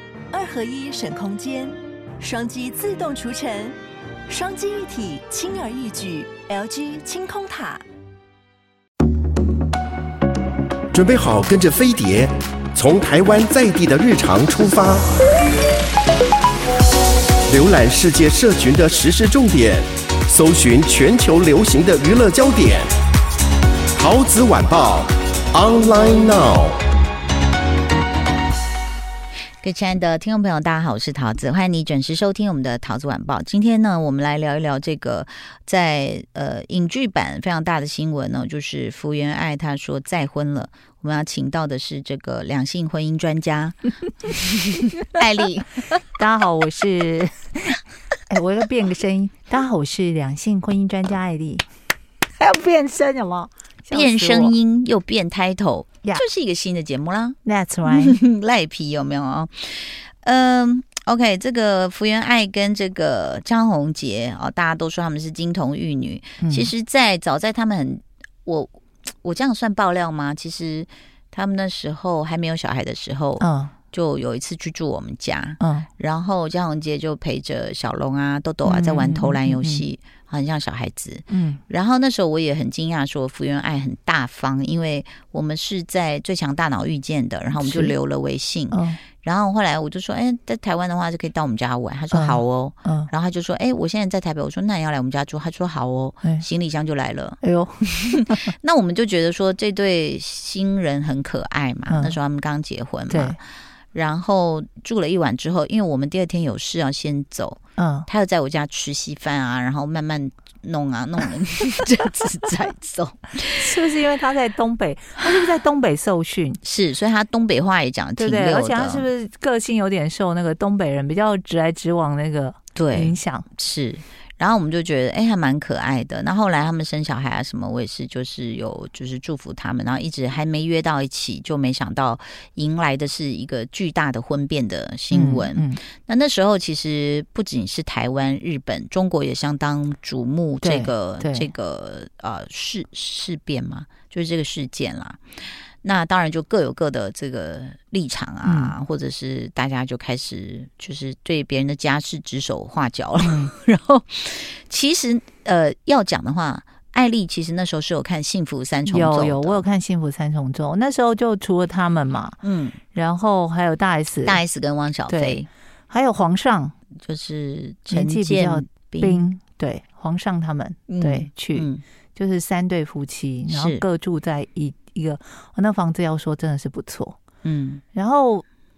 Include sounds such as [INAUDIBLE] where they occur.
二合一省空间，双击自动除尘，双击一体轻而易举。LG 清空塔。准备好跟着飞碟，从台湾在地的日常出发，浏览世界社群的时事重点，搜寻全球流行的娱乐焦点。桃子晚报，online now。各位亲爱的听众朋友，大家好，我是桃子，欢迎你准时收听我们的《桃子晚报》。今天呢，我们来聊一聊这个在呃影剧版非常大的新闻呢，就是福原爱她说再婚了。我们要请到的是这个两性婚姻专家艾丽，大家好，我是， [LAUGHS] 哎、我要变个声音。大家好，我是两性婚姻专家艾丽。 [LAUGHS] 还要变声什么？变声音又变 title， Yeah 就是一个新的节目啦。 ？That's [LAUGHS] [LAUGHS] right。赖皮有没有啊？嗯。OK，这个福原爱跟这个张宏杰哦，大家都说他们是金童玉女。嗯其实在，早在他们很我我这样算爆料吗？其实他们那时候还没有小孩的时候，嗯就有一次去住我们家，嗯，然后张宏杰就陪着小龙啊、豆豆啊嗯在玩投篮游嗯嗯戏，很像小孩子。嗯然后那时候我也很惊讶，说福原爱很大方，因为我们是在最强大脑遇见的，然后我们就是留了微信。嗯然后后来我就说，哎，在台湾的话就可以到我们家玩。他说嗯好哦。嗯，然后他就说，哎，我现在在台北。我说那你要来我们家住？他说好哦。哎行李箱就来了，哎呦，那我们就觉得说这对新人很可爱嘛。嗯那时候他们刚结婚对嘛，，然后住了一晚之后，因为我们第二天有事要先走，嗯，他又在我家吃稀饭啊，然后慢慢弄啊弄， [LAUGHS] 这样子再走。是不是因为他在东北？他是不是在东北受训？是，所以他东北话也讲得对挺不溜的，对？而且他是不是个性有点受那个东北人比较直来直往那个对影，响？是。然后我们就觉得，哎、还蛮可爱的。那后来他们生小孩啊什么，我也是就是有就是祝福他们，然后一直还没约到一起，就没想到迎来的是一个巨大的婚变的新闻。嗯，那那时候其实不仅是台湾、日本、中国也相当瞩目对这个对这个呃事事变嘛，就是这个事件啦。那当然就各有各的这个立场啊，嗯或者是大家就开始就是对别人的家事指手画脚了。嗯 [LAUGHS] 然后其实呃要讲的话，艾丽其实那时候是有看《幸福三重奏》有的有，我有看《幸福三重奏》，那时候就除了他们嘛，嗯，然后还有大 S，大 S 跟汪小菲对还有皇上就是陈年纪比建较斌兵，对，皇上他们嗯对去。嗯就是三对夫妻，是然后各住在一一个，哦那房子要说真的是不错。嗯然后